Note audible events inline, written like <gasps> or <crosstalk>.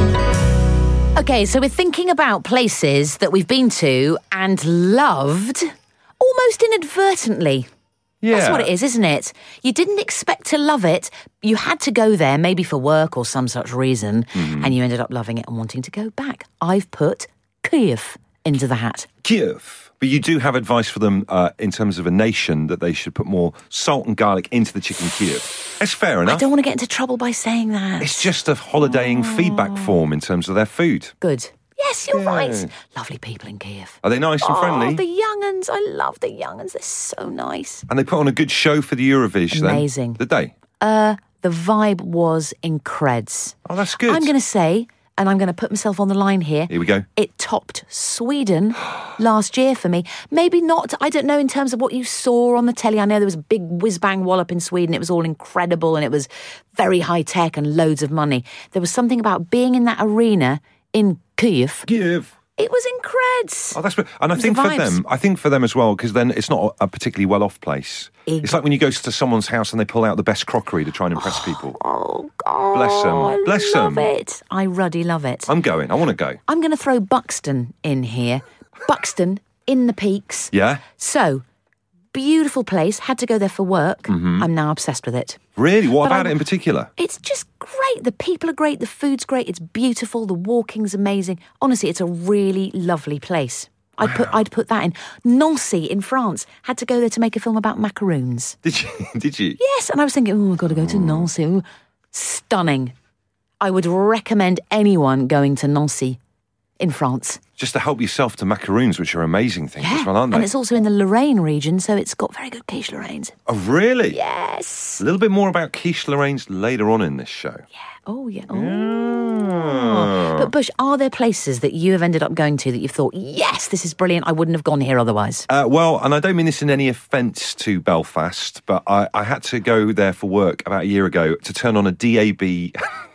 Okay, so we're thinking about places that we've been to and loved almost inadvertently. Yeah. That's what it is, isn't it? You didn't expect to love it. You had to go there, maybe for work or some such reason, Mm-hmm. and you ended up loving it and wanting to go back. I've put Kiev into the hat. Kiev. But you do have advice for them uh, in terms of a nation that they should put more salt and garlic into the chicken Kiev. That's fair I enough. don't want to get into trouble by saying that. It's just a holidaying Oh. feedback form in terms of their food. Good. Yes, you're right. Yeah. Lovely people in Kiev. Are they nice and Oh, friendly? the younguns. I love the younguns. They're so nice. And they put on a good show for the Eurovision. then, Amazing. Did they? Uh, The vibe was increds. Oh, that's good. I'm going to say, and I'm going to put myself on the line here. Here we go. It topped <gasps> Sweden last year for me. Maybe not, I don't know, in terms of what you saw on the telly. I know there was a big whiz bang wallop in Sweden. It was all incredible and it was very high tech and loads of money. There was something about being in that arena in Kyiv. Kiev. It was increds. Oh, that's br- and I was think the for vibes. them, I think for them as well, because then it's not a particularly well-off place. It's like when you go to someone's house and they pull out the best crockery to try and <gasps> impress people. Oh, God. Bless 'em. I Bless love 'em. it. I ruddy love it. I'm going. I want to go. I'm going to throw Buxton in here. Buxton in the peaks. Yeah, So, beautiful place. Had to go there for work. I'm now obsessed with it. really. What But about I- it in particular? It's just great. The people are great. The food's great. It's beautiful. The walking's amazing. Honestly, it's a really lovely place. I'd put I'd put that in. Nancy in France had to go there to make a film about macaroons. Did you? <laughs> Did you? Yes, and I was thinking, oh, I've got to go to Nancy. Ooh, Stunning. I would recommend anyone going to Nancy in France. Just to help yourself to macaroons, which are amazing things as well, aren't and they? it's also in the Lorraine region, so it's got very good quiche Lorraines. Oh, really? Yes. A little bit more about quiche Lorraine's later on in this show. Oh, yeah. Oh. But, Bush, are there places that you have ended up going to that you've thought, yes, this is brilliant. I wouldn't have gone here otherwise? Uh, well, and I don't mean this in any offence to Belfast, but I, I had to go there for work about a year ago to turn on a DAB.